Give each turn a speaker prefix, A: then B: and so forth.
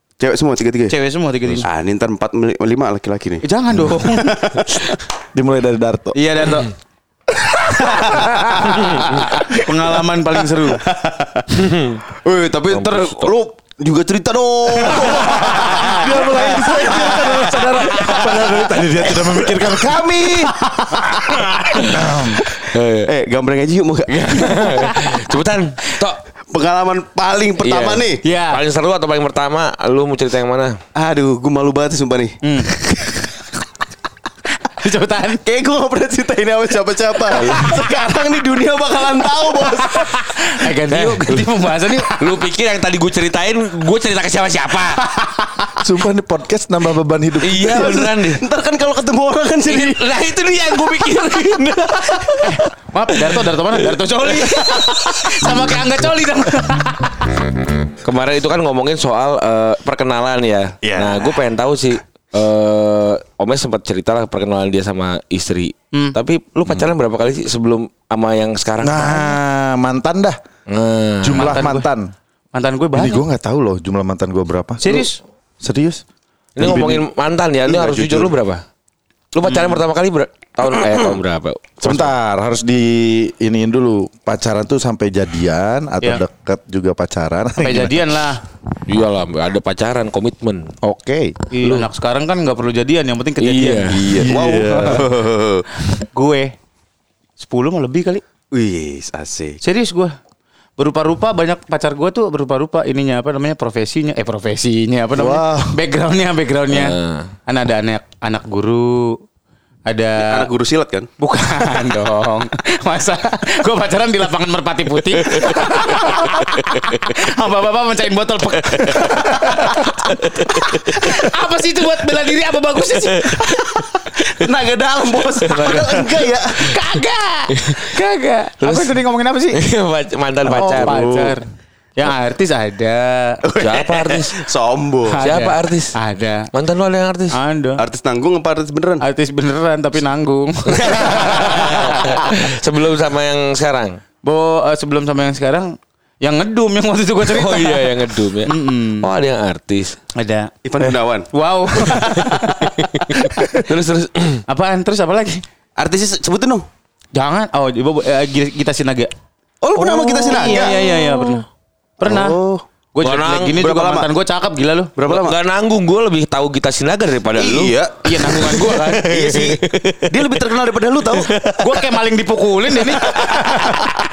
A: Cewek semua tiga-tiga.
B: Cewek semua tiga tiga.
A: Ah, ini ntar empat lima laki-laki nih.
B: Eh, jangan dong.
C: Dimulai dari Darto.
B: iya Darto. Pengalaman paling seru.
A: Wih, tapi ntar lu juga cerita dong.
C: Dia mulai saudara. Padahal dari tadi dia tidak memikirkan kami.
A: eh, gambreng aja yuk mau gak?
D: Cepetan, Tok.
A: Pengalaman paling pertama
D: Iya.
A: nih.
B: Iya.
D: Paling seru atau paling pertama? Lu mau cerita yang mana?
A: Aduh, gue malu banget sih sumpah nih.
B: Cepetan.
A: Kayak gue gak pernah cerita ini sama siapa-siapa. Sekarang nih dunia bakalan tahu bos.
B: Eh ganti yuk, ganti pembahasan yuk.
D: Lu pikir yang tadi gue ceritain, gue cerita ke siapa-siapa?
C: Sumpah nih podcast nambah beban hidup.
D: iya beneran deh.
A: Ntar kan kalau ketemu orang kan jadi
D: Nah itu dia yang gue pikirin.
B: Maaf, Darto, Darto mana? Darto Coli. Sama kayak Angga Coli dong.
D: Kemarin itu kan ngomongin soal eh, perkenalan ya.
A: Iya.
D: Nah, gue pengen tahu sih. Eh Omes sempat cerita lah perkenalan dia sama istri. Tapi lu pacaran berapa kali sih sebelum sama yang sekarang?
C: Nah, mantan dah.
D: Nah.
C: Jumlah
B: mantan
C: mantan.
B: Mantan gue
C: Ini
B: banyak.
C: gue nggak tahu loh jumlah mantan gue berapa.
B: Serius?
C: Lu- serius?
D: Ini ngomongin mantan ya, lu
A: Iya,
D: harus jujur.
A: jujur.
D: lu berapa? Lu pacaran pertama kali ber tahun eh tahun berapa?
C: Sebentar, harus di iniin dulu. Pacaran tuh sampai jadian atau
B: Iya.
C: deket juga pacaran.
B: Sampai jadian lah.
D: Iyalah, ada pacaran, komitmen.
C: Oke.
B: Iya, anak sekarang kan nggak perlu jadian, yang penting kejadian.
A: Iya. Wow.
B: Gue 10 mau lebih kali.
A: Wih, asik.
B: Serius gue. Berupa-rupa banyak pacar gue tuh berupa-rupa ininya apa namanya profesinya eh profesinya apa namanya
C: Wow.
B: backgroundnya backgroundnya
D: Nah.
B: kan ada anak anak guru ada
A: Anak guru silat kan?
B: bukan dong masa gue pacaran di lapangan merpati putih apa bapak mencain botol pek. apa sih itu buat bela diri apa bagusnya sih
A: Tenaga dalam bos. Enggak ya.
B: kagak kagak apa itu dia ngomongin apa sih
D: mantan
B: Oh,
D: pacar.
B: Yang artis ada.
D: Siapa artis?
A: Sombong.
B: Ada.
D: Siapa artis?
B: Ada.
D: Mantan lu ada yang artis?
B: Ada.
A: Artis nanggung apa artis beneran?
B: Artis beneran tapi nanggung.
D: Sebelum sama yang sekarang.
B: Bo eh, sebelum sama yang sekarang yang ngedum yang waktu itu gue cerita.
D: Oh iya yang ngedum ya. Oh ada yang artis.
B: Ada.
A: Ivan Gunawan.
B: Wow.
D: Terus terus.
B: Apaan? Terus apa lagi?
A: Artisnya sebutin dong.
B: Jangan. Oh, coba eh, Gita Sinaga.
A: Oh, lu pernah sama kita Sinaga?
B: Iya iya iya, iya pernah. Pernah.
A: Oh.
B: Gue
D: Gua nang-
B: gini
A: berapa
B: juga
A: lama?
B: mantan gue cakep gila lu.
A: Berapa lama?
D: Gak nanggung gue lebih tahu Gita Sinaga daripada lu.
A: Iya.
B: Iya nanggungan gue kan.
A: iya sih. Dia lebih terkenal daripada lu tau.
B: gue kayak maling dipukulin deh nih.